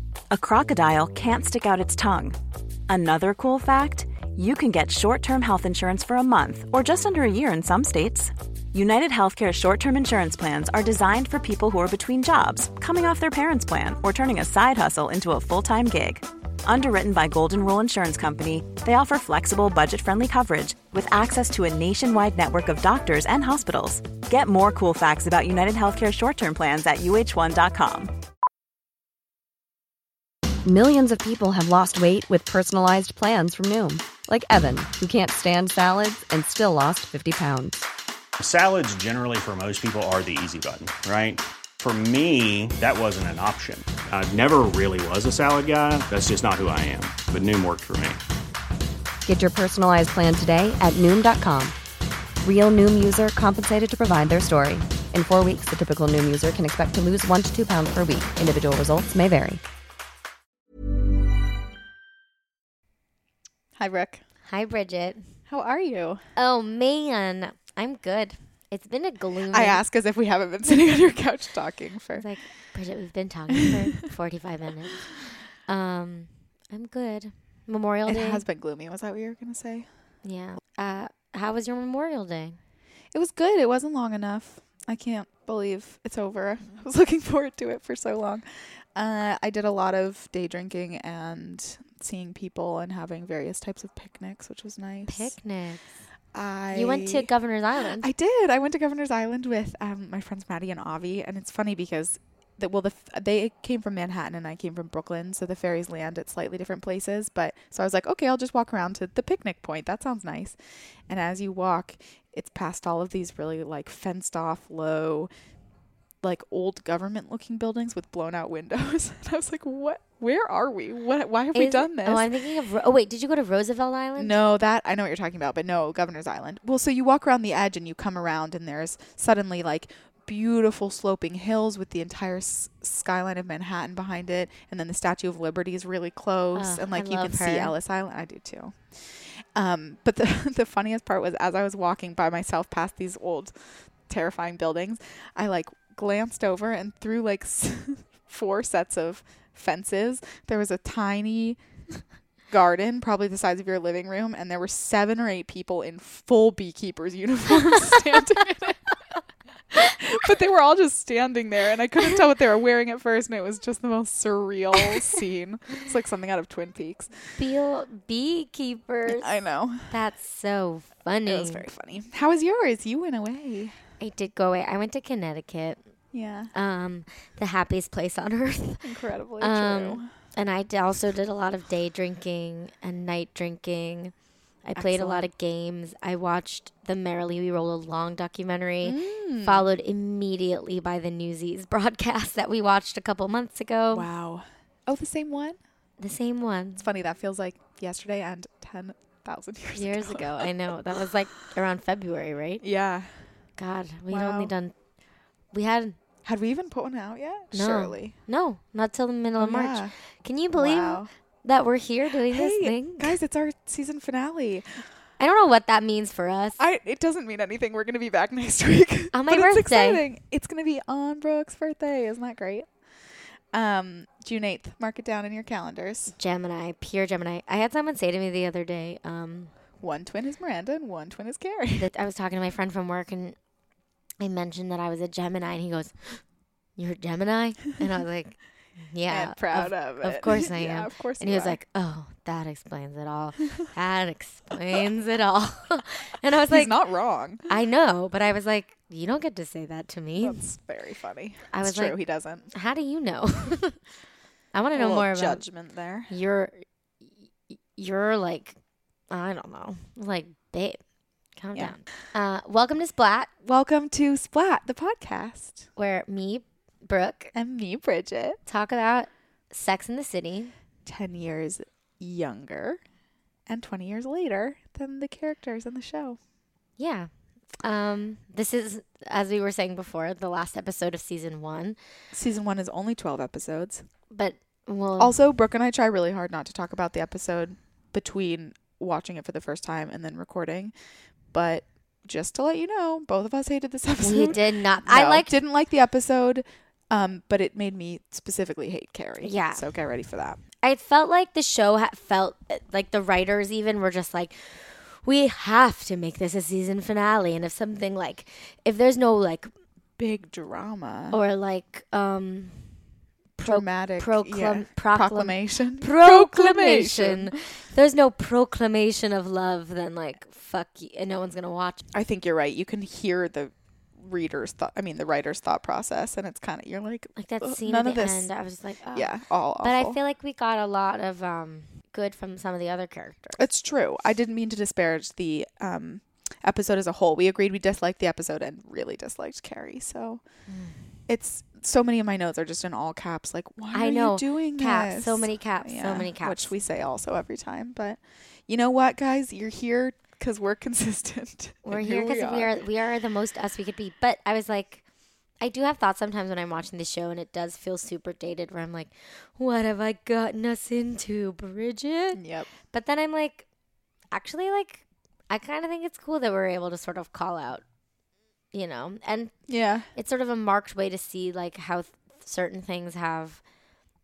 a crocodile can't stick out its tongue. Another cool fact you can get short term health insurance for a month or just under a year in some states. United Healthcare short term insurance plans are designed for people who are between jobs, coming off their parents' plan, or turning a side hustle into a full time gig. Underwritten by Golden Rule Insurance Company, they offer flexible, budget friendly coverage with access to a nationwide network of doctors and hospitals. Get more cool facts about United Healthcare short term plans at uh1.com. Millions of people have lost weight with personalized plans from Noom, like Evan, who can't stand salads and still lost 50 pounds. Salads, generally, for most people, are the easy button, right? For me, that wasn't an option. I never really was a salad guy. That's just not who I am. But Noom worked for me. Get your personalized plan today at Noom.com. Real Noom user compensated to provide their story. In four weeks, the typical Noom user can expect to lose one to two pounds per week. Individual results may vary. Hi, Brooke. Hi, Bridget. How are you? Oh, man. I'm good. It's been a gloomy. I ask as if we haven't been sitting on your couch talking for. It's like Bridget, we've been talking for forty-five minutes. Um, I'm good. Memorial it Day has been gloomy. Was that what you were gonna say? Yeah. Uh, how was your Memorial Day? It was good. It wasn't long enough. I can't believe it's over. I was looking forward to it for so long. Uh, I did a lot of day drinking and seeing people and having various types of picnics, which was nice. Picnics. I you went to Governor's Island. I did. I went to Governor's Island with um, my friends Maddie and Avi, and it's funny because that well, the f- they came from Manhattan and I came from Brooklyn, so the ferries land at slightly different places. But so I was like, okay, I'll just walk around to the picnic point. That sounds nice. And as you walk, it's past all of these really like fenced off, low, like old government looking buildings with blown out windows. and I was like, what? Where are we? What? Why have Is, we done this? Oh, I'm thinking of. Ro- oh, wait, did you go to Roosevelt Island? No, that I know what you're talking about, but no, Governor's Island. Well, so you walk around the edge and you come around, and there's suddenly like beautiful sloping hills with the entire s- skyline of Manhattan behind it, and then the Statue of Liberty is really close, oh, and like I you can her. see Ellis Island. I do too. Um, but the the funniest part was as I was walking by myself past these old, terrifying buildings, I like glanced over and through like four sets of fences, there was a tiny garden, probably the size of your living room, and there were seven or eight people in full beekeepers uniforms standing in it. but they were all just standing there, and I couldn't tell what they were wearing at first, and it was just the most surreal scene. It's like something out of Twin Peaks. Bee- beekeepers. I know. That's so funny. It was very funny. How was yours? You went away. I did go away. I went to Connecticut. Yeah. Um, the happiest place on earth. Incredibly um, true. And I d- also did a lot of day drinking and night drinking. I played Excellent. a lot of games. I watched the Merrily We Roll Along documentary, mm. followed immediately by the Newsies broadcast that we watched a couple months ago. Wow. Oh, the same one? The same one. It's funny. That feels like yesterday and 10,000 years, years ago. ago. I know. That was like around February, right? Yeah. God, we'd wow. only done. We had had we even put one out yet? No, Surely. No, not till the middle of March. Yeah. Can you believe wow. that we're here doing hey, this thing? Guys, it's our season finale. I don't know what that means for us. I it doesn't mean anything. We're gonna be back next week. On my birthday. It's exciting. It's gonna be on Brooke's birthday. Isn't that great? Um, June eighth. Mark it down in your calendars. Gemini, pure Gemini. I had someone say to me the other day, um, one twin is Miranda and one twin is Carrie. I was talking to my friend from work and I mentioned that I was a Gemini, and he goes, "You're a Gemini," and I was like, "Yeah, and proud of, of it. Of course I am. yeah, of course." And he was are. like, "Oh, that explains it all. That explains it all." and I was He's like, "Not wrong." I know, but I was like, "You don't get to say that to me." That's very funny. I it's was true. Like, he doesn't. How do you know? I want to know more about judgment there. You're, you're like, I don't know, like babe. Calm yeah. down. Uh, welcome to Splat. Welcome to Splat, the podcast where me, Brooke, and me, Bridget, talk about Sex in the City, ten years younger and twenty years later than the characters in the show. Yeah. Um, this is, as we were saying before, the last episode of season one. Season one is only twelve episodes, but well, also Brooke and I try really hard not to talk about the episode between watching it for the first time and then recording but just to let you know, both of us hated this episode. We did not. No, I like didn't like the episode. Um, but it made me specifically hate Carrie. Yeah. So get ready for that. I felt like the show ha- felt like the writers even were just like, we have to make this a season finale. And if something like, if there's no like, Big drama. or like, um, dramatic proclam- yeah. proclam- proclamation. proclamation, there's no proclamation of love, then like, fuck you. And no one's going to watch. I think you're right. You can hear the reader's thought. I mean, the writer's thought process, and it's kind of you're like, Like that "Ugh, scene Uh, none at of the this. end, I was just like, oh. Yeah, all awful. But I feel like we got a lot of um, good from some of the other characters. it's true. I didn't mean to disparage the um, episode as a whole. We agreed we disliked the episode and really disliked Carrie. So Mm. it's so many of my notes are just in all caps. Like, why I are know. you doing Caps, this? so many caps, so Yeah, many caps. which we say also every time. But you know what, guys, you're here because we're consistent. We're And here because we are we are the most us we could be. But I was like, I do have thoughts sometimes when I'm watching the show, and it does feel super dated. Where I'm like, what have I gotten us into, Bridget? Yep. But then I'm like, actually, like, I kind of think it's cool that we're able to sort of call out, you know, and Yeah. it's sort of a marked way to see like how th- certain things have,